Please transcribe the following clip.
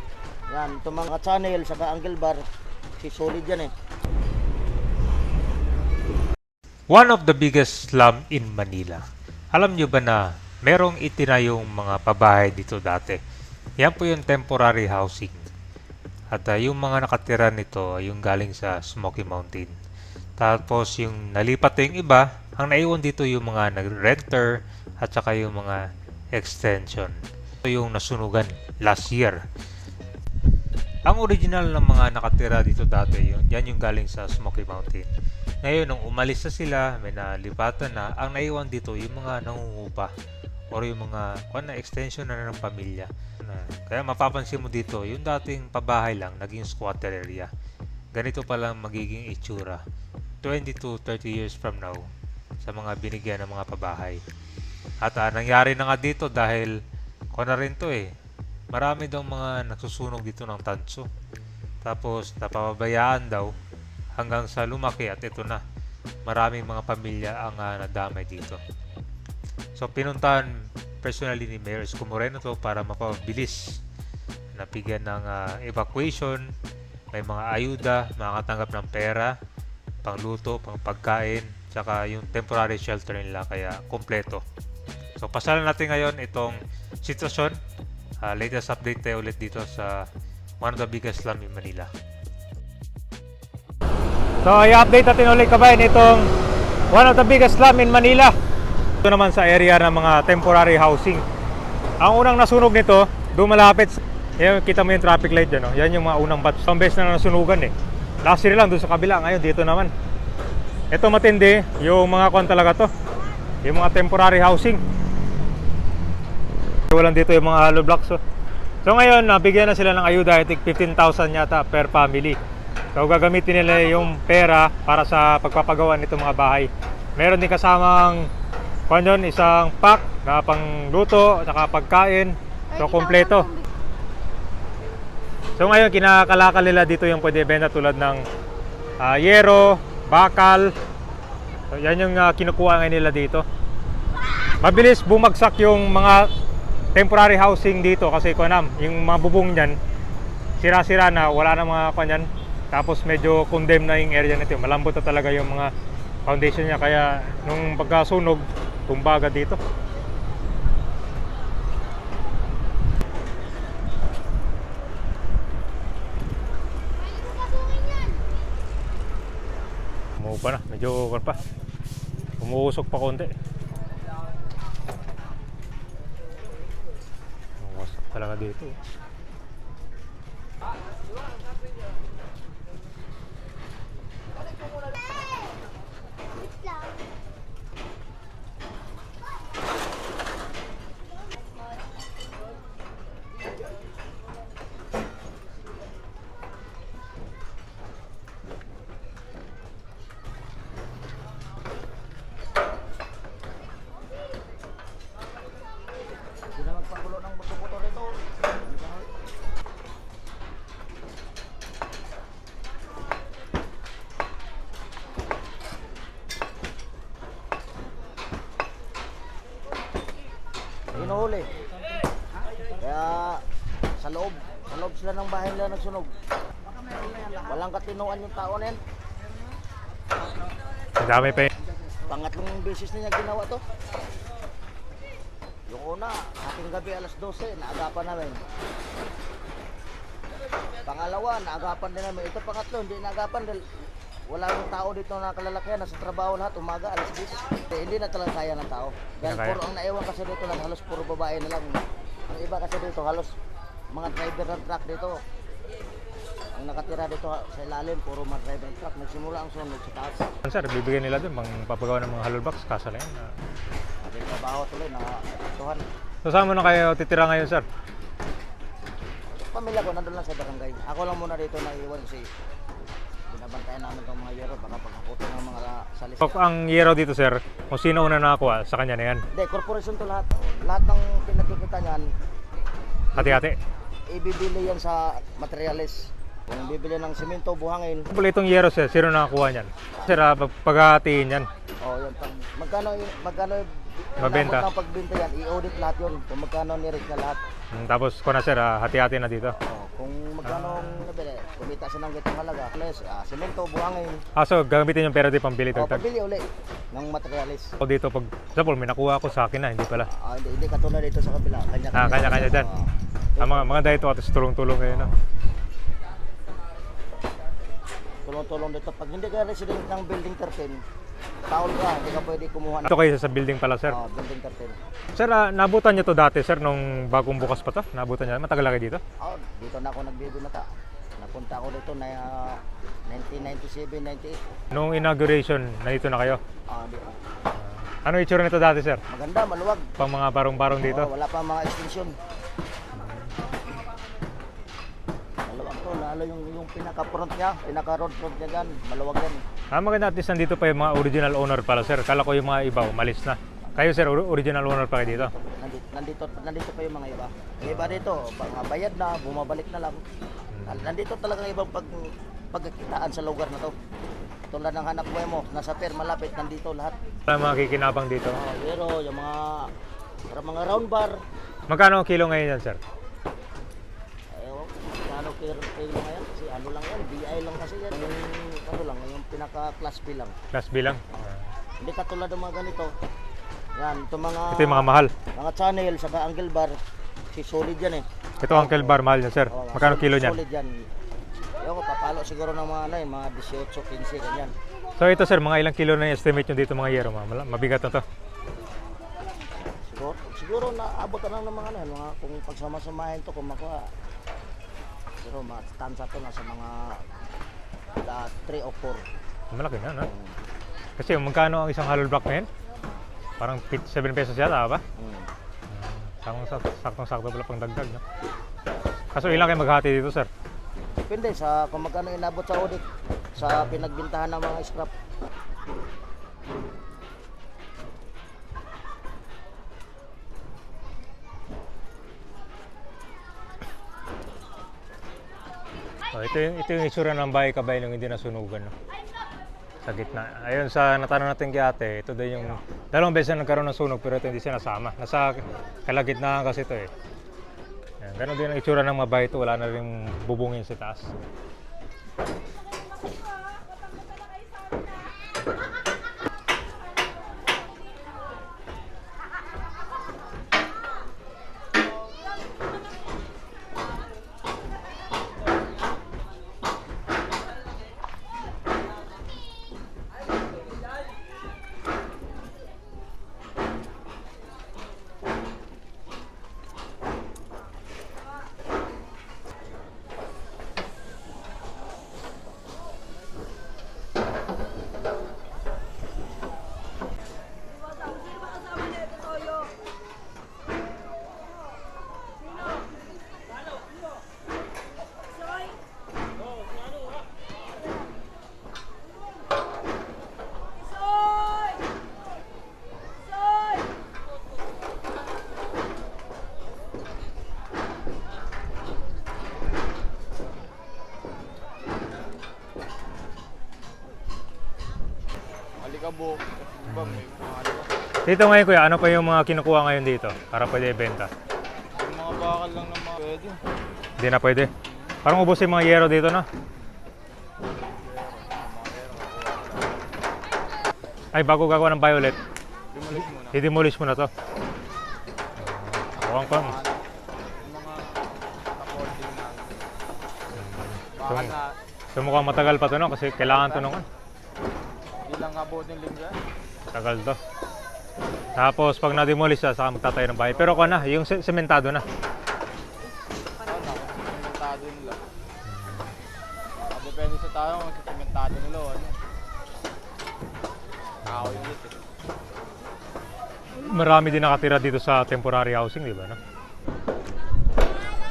Yan, itong mga channel, saka angle bar. Si solid yan eh. One of the biggest slum in Manila. Alam nyo ba na merong itinayong mga pabahay dito dati? Yan po yung temporary housing. At ah, yung mga nakatira nito ay yung galing sa Smoky Mountain. Tapos yung nalipat na yung iba, ang naiwan dito yung mga nag-renter at saka yung mga extension. Ito yung nasunugan last year. Ang original ng mga nakatira dito dati, yun, yan yung galing sa Smoky Mountain. Ngayon, nung umalis na sila, may nalipatan na, ang naiwan dito, yung mga nangungupa or yung mga kung na extension na ng pamilya. Kaya mapapansin mo dito, yung dating pabahay lang, naging squatter area. Ganito pa lang magiging itsura 20 to 30 years from now sa mga binigyan ng mga pabahay. At ah, nangyari na nga dito dahil ko na rin to eh. Marami daw mga nagsusunog dito ng tanso. Tapos napapabayaan daw hanggang sa lumaki at ito na. Maraming mga pamilya ang ah, nadamay dito. So pinuntahan personally ni Mayor Isko to para mapabilis na bigyan ng ah, evacuation, may mga ayuda, makakatanggap ng pera, pangluto, pang pagkain, tsaka yung temporary shelter nila kaya kompleto. So pasalan natin ngayon itong sitwasyon. Ah, latest update tayo ulit dito sa one of the biggest slum in Manila. So, i-update natin ulit kabayan itong one of the biggest slum in Manila. Ito naman sa area ng mga temporary housing. Ang unang nasunog nito, doon malapit. Yan, kita mo yung traffic light dyan. No? Yan yung mga unang batch. Isang beses na nasunugan eh. Last year lang doon sa kabila. Ngayon dito naman. Ito matindi. Yung mga kwan talaga to. Yung mga temporary housing. Walang dito yung mga hollow blocks. Oh. So ngayon, nabigyan na sila ng ayuda. I think 15,000 yata per family. So gagamitin nila yung pera para sa pagpapagawa nitong mga bahay. Meron din kasamang yun, isang pack na pangluto, saka pagkain. So kompleto. So ngayon, kinakalakal nila dito yung pwede benta tulad ng ah, yero, bakal. So yan yung ah, kinukuha ngayon nila dito. Mabilis bumagsak yung mga temporary housing dito kasi kunam, yung mga bubong niyan sira-sira na, wala na mga kanyan. Tapos medyo condemn na yung area nito. Malambot na talaga yung mga foundation niya kaya nung pagkasunog, tumbaga dito. Umuupa na, medyo pa. Umuusok pa konti. Umuusok talaga Hinuhuli. Kaya sa loob, sa loob sila ng bahay nila nagsunog. Walang katinuan yung tao na yan. Ang dami pa yun. Pangatlong beses niya ginawa to. Yung una, ating gabi alas 12, naagapan namin. Pangalawa, naagapan din namin. Ito pangatlo, hindi naagapan dahil wala yung tao dito na kalalakyan, nasa trabaho lahat, umaga, alas 10. Eh, hindi na talaga kaya ng tao. Dahil Kaya. puro ang naiwan kasi dito lang, halos puro babae na lang. Ang iba kasi dito, halos mga driver ng truck dito. Ang nakatira dito sa ilalim, puro mga driver ng truck. Nagsimula ang sunog sa taas. Ano, Sir, bibigyan nila din pang papagawa ng mga hollow blocks, kasa lang yan. ah. At yung trabaho tuloy, na tuhan. So saan mo na kayo titira ngayon, sir? Pamilya ko nandun lang sa barangay. Ako lang muna dito na iwan kasi binabantayan namin itong mga yero baka pagkakuto ng mga salis. So, ang yero dito, sir, kung sino una nakakuha, sa kanya na yan. Hindi, corporation to lahat. Lahat ng pinagkikita niyan, Hati-hati. ibibili yan sa materialis. Kung bibili ng simento, buhangin, Kompletong yero, sir, sino nakakuha niyan? Sir, ah, pag- paghahatiin yan. oh, yan pang magkano magkano Mabenta. Ng pagbenta yan, i-audit lahat yun. Kung magkano ni-rate na lahat. Mm, tapos ko na sir, ah, hati-hati na dito. Oh, kung magkano ang nabili, kumita siya ng gitong halaga. Plus, ah, semento, buhangin. Ah, so gagamitin yung pera di pambili O, tagtag. pabili uli ng materialis. O dito pag, example, may nakuha ako sa akin na, hindi pala. Ah, hindi, hindi katulad dito sa kabila. Kanya-kanya. Ah, kanya-kanya dyan. Ah, Ah, mga, mga dito, at tulong-tulong kayo na. tulong-tulong dito. Pag hindi ka resident ng building 13, taon ka, hindi ka pwede kumuha ng Ito kayo sa building pala sir. Ah, building 13. Sir, ah, nabutan niyo to dati sir, nung bagong bukas pa to? Nabutan niyo, matagal na kayo dito? Ah, dito na ako nagbibinata. Napunta ako dito na ah, 1997, 98. Nung inauguration, nandito na kayo. Ah, di, ah. Ano itsura nito dati sir? maganda, maluwag. Pang mga barong-barong dito? Oo, wala pa mga extension. Maluwag to, lalo yung, yung pinaka-front niya, pinaka-road front niya dyan, maluwag yan. Ah, maganda at least nandito pa yung mga original owner pala sir. Kala ko yung mga iba, umalis na. Kayo sir, or- original owner pa kayo dito? Nandito, nandito, nandito pa yung mga iba. Yung iba dito, mga bayad na, bumabalik na lang. Nandito talaga ang ibang pag, pagkakitaan sa lugar na to. Tulad ng hanap buhay mo, nasa pier, malapit, nandito lahat. Wala mga kikinabang dito. Oh, pero yung mga, para mga round bar, Magkano ang kilo ngayon yan sir? Ayaw, ano kilo kilo ngayon? Kasi ano lang yan, BI lang kasi yan. Yung ano lang, yung pinaka class B lang. Class bilang. Hindi katulad ng mga ganito. Yan, ito mga Ito yung mga mahal. mga channel saka angle bar. Si solid yan eh. Ito Uncle Bar, mahal yan sir. Oh, Magkano solid- kilo niyan? Solid yan. Ayaw ko, papalo siguro ng mga ano eh, mga 18, 15, ganyan. So ito sir, mga ilang kilo na estimate nyo dito mga yero? ma- mala- Mabigat na to. Siguro, siguro naabot na lang ng mga ano, mga kung pagsama-samahin to, kung makuha. Siguro matansa to na sa mga 3 o 4. Malaki na, no? Kasi magkano ang isang hollow block na yan? Parang 7 pesos yata ba? Mm. Saktong saktong sakto pala pang dagdag, no? Kaso ilang kayo maghati dito, sir? Depende sa kung magkano inabot sa audit sa pinagbintahan ng mga scrap. Oh, ito yung ito yung itsura ng bahay kabay nung hindi nasunugan, no? Sa gitna. Ayun sa natanong natin kay ate, ito daw yung dalawang beses na nagkaroon ng sunog pero ito hindi siya nasama. Nasa kalagitnaan kasi ito eh. Yan, ganun din ang itsura ng mga bahay wala na rin bubungin sa taas. Alikabok. Ba, may mga ano ba? Dito ngayon kuya, ano pa yung mga kinukuha ngayon dito para pwede ibenta? Yung mga bakal lang ng mga pwede. Hindi na pwede. Parang ubos yung mga yero dito na. Ay, bago gagawa ng violet, Demolish muna. i-demolish mo na to. Bakal Tum- na So mukhang matagal pa to no kasi kailangan to nung ano, hindi lang abot ng lingga. tagal to. Tapos pag na-demolish siya, saka magtatayo ng bahay. Pero kung na, yung se- sementado na. Sementado nila. Ah, Depende sa tao kung sa sementado nila o ano. Ulit eh. Marami din nakatira dito sa temporary housing, di ba? No?